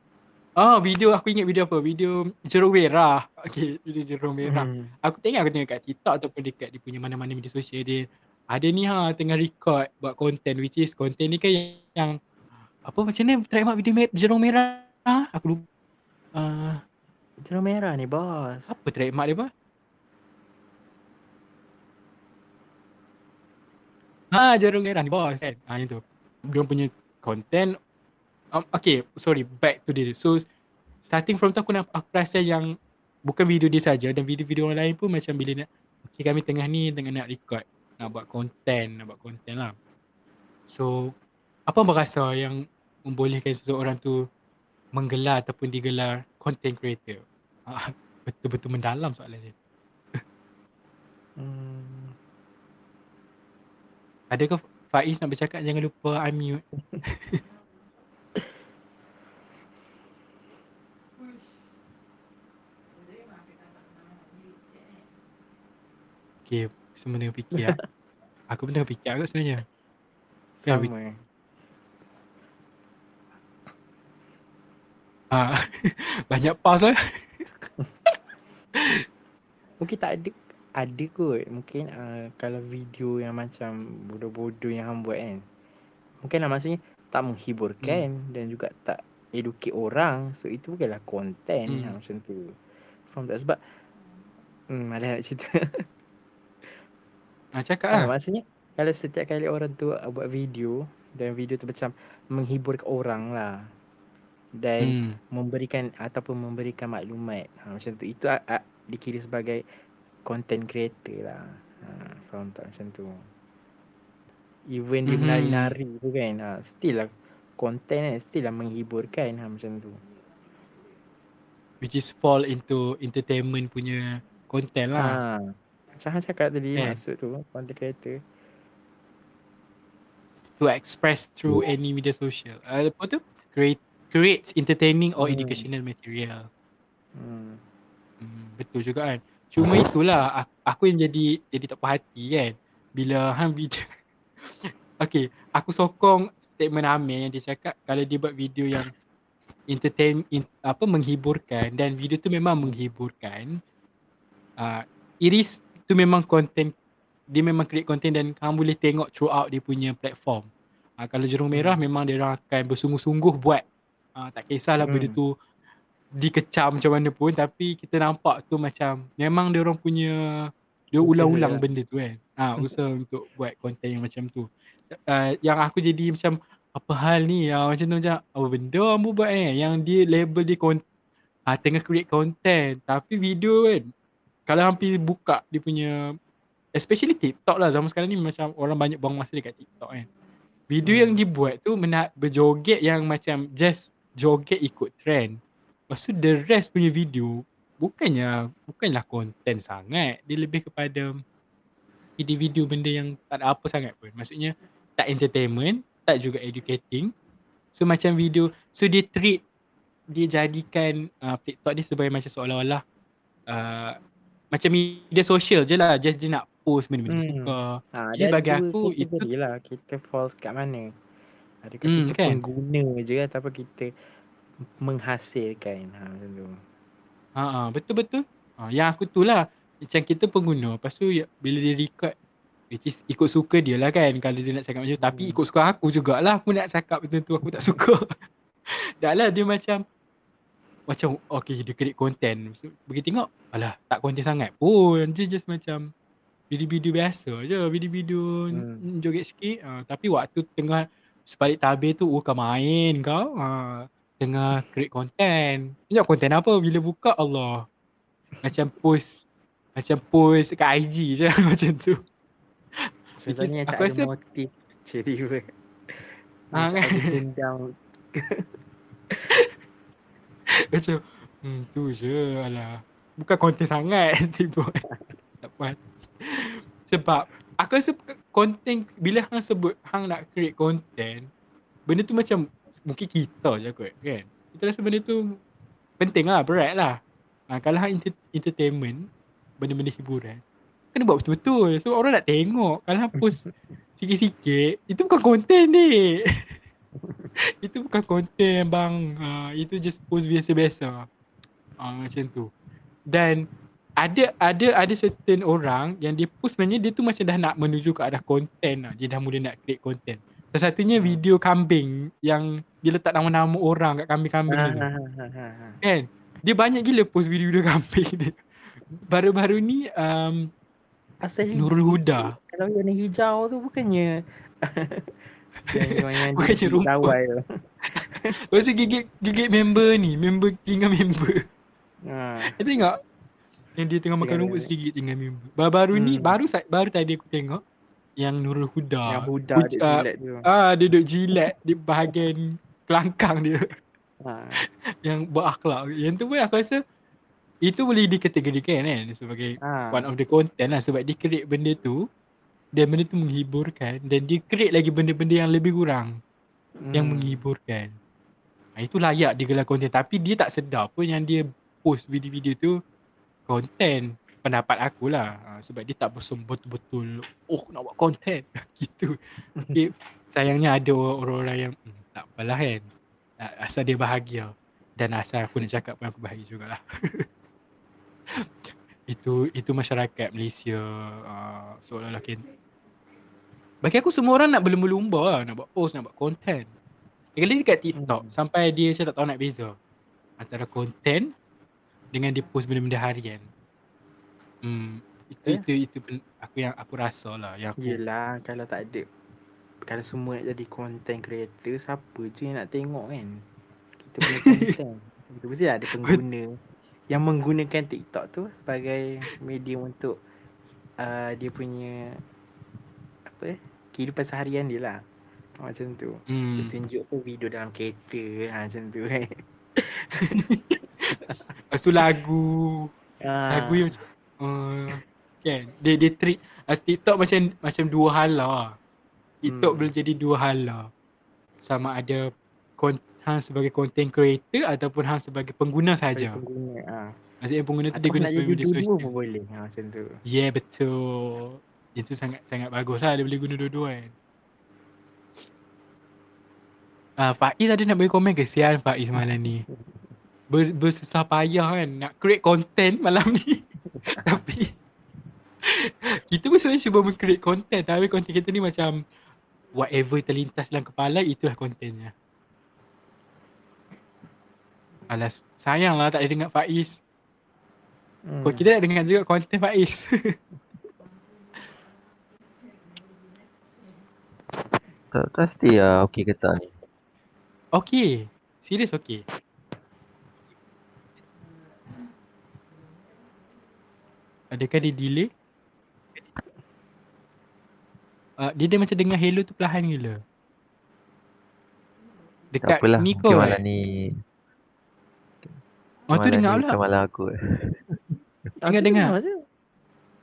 Oh video aku ingat video apa? Video jerung merah. Okay video jerung merah. Hmm. Aku tengok aku tengok kat TikTok ataupun dekat dia punya mana-mana media sosial dia ada ni ha tengah record buat content which is content ni kan yang, yang apa macam ni trademark video mer- jerung merah aku lupa uh, Jerung merah ni bos. apa trademark dia apa Ha jerung merah ni bos. Kan ha yang tu. Dia punya content um, okay sorry back to this so starting from tu aku nak aku rasa yang bukan video dia saja dan video-video orang lain pun macam bila nak okay kami tengah ni tengah nak record nak buat content nak buat content lah. So apa abang rasa yang membolehkan seseorang tu menggelar ataupun digelar content creator Ah, betul-betul mendalam soalan dia Hmm. adakah Faiz nak bercakap jangan lupa unmute Okay, semua tengah fikir lah. Aku pun tengah fikir agak sebenarnya. Fikir. Sama. Ah, banyak pause lah. Mungkin tak ada ada kot mungkin uh, kalau video yang macam bodoh-bodoh yang hang buat kan mungkin lah maksudnya tak menghiburkan hmm. dan juga tak educate orang so itu bukanlah konten Hmm. hmm. macam tu faham tak sebab hmm, malah nak cerita Ah, cakap ha, lah. maksudnya kalau setiap kali orang tu buat video dan video tu macam menghibur orang lah dan Hmm. memberikan ataupun memberikan maklumat ha, macam tu itu a, a, dikira sebagai content creator lah ha, faham tak macam tu even dia Mhm. menari-nari tu kan ha, still lah content kan still lah menghiburkan ha, macam tu Which is fall into entertainment punya content lah. ha, macam Han cakap tadi Kan? maksud tu content creator To express through any media social. Uh, apa tu? Create creates entertaining or Hmm. educational material. hmm. Hmm, betul juga kan. Cuma itulah aku, aku yang jadi jadi tak puas hati kan. Bila hang video Okay, aku sokong statement Amir yang dia cakap kalau dia buat video yang entertain in, apa menghiburkan dan video tu memang menghiburkan. Uh, Iris tu memang content dia memang create content dan kamu boleh tengok throughout dia punya platform. Uh, kalau Jerung Merah memang dia orang akan bersungguh-sungguh buat. Uh, tak kisahlah Hmm. benda tu dikecam macam mana pun tapi kita nampak tu macam memang dia orang punya dia ulang-ulang lah. benda tu kan. Ha, usaha untuk buat konten yang macam tu. Uh, yang aku jadi macam apa hal ni ya macam tu macam apa benda ambu buat eh yang dia label dia kon ah tengah create content tapi video kan kalau hampir buka dia punya especially TikTok lah zaman sekarang ni macam orang banyak buang masa dekat TikTok kan. Video Hmm. yang dibuat tu menak berjoget yang macam just joget ikut trend. Lepas tu the rest punya video bukannya bukanlah konten sangat. Dia lebih kepada video-video benda yang tak ada apa sangat pun. Maksudnya tak entertainment, tak juga educating. So macam video, so dia treat dia jadikan uh, TikTok ni sebagai macam seolah-olah uh, macam media sosial je lah. Just dia nak post benda-benda Hmm. suka. ha, Jadi bagi aku itu- lah kita falls kat mana adakah Hmm, kita kan? pengguna je ataupun kita menghasilkan ha, macam tu Ha ah, betul-betul. Ha, yang aku tu lah macam kita pengguna. Lepas tu ya, bila dia record which is ikut suka dia lah kan kalau dia nak cakap macam tu. Tapi Hmm. ikut suka aku jugalah aku nak cakap betul tu aku tak suka. Dah lah dia macam macam okay dia create content. Pergi tengok alah tak konten sangat pun. Dia just macam video-video biasa je. Video-video Hmm. joget sikit. Ha, tapi waktu tengah sebalik tabir tu oh kau main kau. Ha, tengah create content. Tengok content apa bila buka Allah. Macam post macam post kat IG je macam tu. Sebenarnya tak ada rasa- motif cerita Ah, Macam kan? ada dendam Macam hmm, tu je alah. Bukan konten sangat tiba. tak puas. Sebab aku rasa konten bila hang sebut hang nak create content benda tu macam mungkin kita je kot kan. Kita rasa benda tu penting lah, berat lah. Ha, kalau hang enter- entertainment, benda-benda hiburan, kena buat betul-betul. So orang nak tengok. Kalau hang post sikit-sikit, itu bukan konten ni. itu bukan konten bang. Ha, itu just post biasa-biasa. Ha, macam tu. Dan ada ada ada certain orang yang dia post sebenarnya dia tu macam dah nak menuju ke arah konten lah. Dia dah mula nak create konten. Salah satunya video kambing yang dia letak nama-nama orang kat kambing-kambing Ha, tu. ha, ha, ha, ha. Kan? Dia banyak gila post video-video kambing dia. Baru-baru ni um, Asal Nurul Huda. Kalau yang hijau tu bukannya yang yang, yang Bukannya di- rumput. dawai tu. Gigit gigit member ni, member tinggal member. Ha. Kau tengok yang dia tengah makan rumput sedikit tinggal member. Baru-baru ni Hmm. baru sa- baru tadi aku tengok yang Nurul Huda. Yang budak Uj- ah, jilat tu. Ah, dia duduk jilat di bahagian kelangkang dia Ha. yang berakhlak. Yang tu pun aku rasa itu boleh dikategorikan kan sebagai Ha. one of the content lah sebab dia create benda tu dan benda tu menghiburkan dan dia create lagi benda-benda yang lebih kurang yang Hmm. menghiburkan. Ha, itu layak digelar konten tapi dia tak sedar pun yang dia post video-video tu konten pendapat aku lah ha, sebab dia tak bersum betul-betul oh nak buat konten gitu. Tapi sayangnya ada orang-orang yang hmm, tak apalah kan. Asal dia bahagia. Dan asal aku nak cakap pun aku bahagia jugalah. itu itu masyarakat Malaysia uh, seolah-olah kan. Bagi aku semua orang nak berlumba-lumba lah. Nak buat post nak buat konten Kali dekat TikTok. Hmm. sampai dia macam tak tahu nak beza. Antara konten dengan dia post benda-benda harian. Hmm, itu Eh? itu itu pen- aku yang aku rasa lah yang aku Yelah kalau tak ada kalau semua nak jadi content creator siapa je yang nak tengok kan? Kita punya content. Kita mesti ada pengguna. Yang menggunakan TikTok tu sebagai medium untuk uh, dia punya apa eh, kehidupan seharian dia lah. Macam tu. Dia hmm. tunjuk apa video dalam kereta ha, macam tu kan Lepas tu lagu ha. lagu yang macam uh, kan dia dia treat uh, TikTok macam macam dua hala. TikTok Hmm. boleh jadi dua hala. Sama ada kon, hang sebagai content creator ataupun hang sebagai pengguna saja. pengguna ha. Maksudnya pengguna tu dia Atau guna nak sebagai media sosial. pun boleh ha, macam tu yeah, betul. Itu sangat sangat bagus lah dia boleh guna dua-dua kan. Ah, Faiz ada nak bagi komen ke? Sial Faiz malam ni. Ber, bersusah payah kan nak create content malam ni. Tapi kita pun sebenarnya cuba meng-create content tapi content kita ni macam whatever terlintas dalam kepala itulah kontennya. Alas, sayang lah tak ada dengar Faiz. hmm. Kau kita nak dengar juga konten Faiz. Tak pasti lah okey ke tak ni. Okay. Serius okay. Adakah dia delay? Uh, dia dia macam dengar hello tu perlahan gila. Tak Dekat apalah. ni kot. malam ni Oh tu dengar pula. malam aku. Dengar dengar.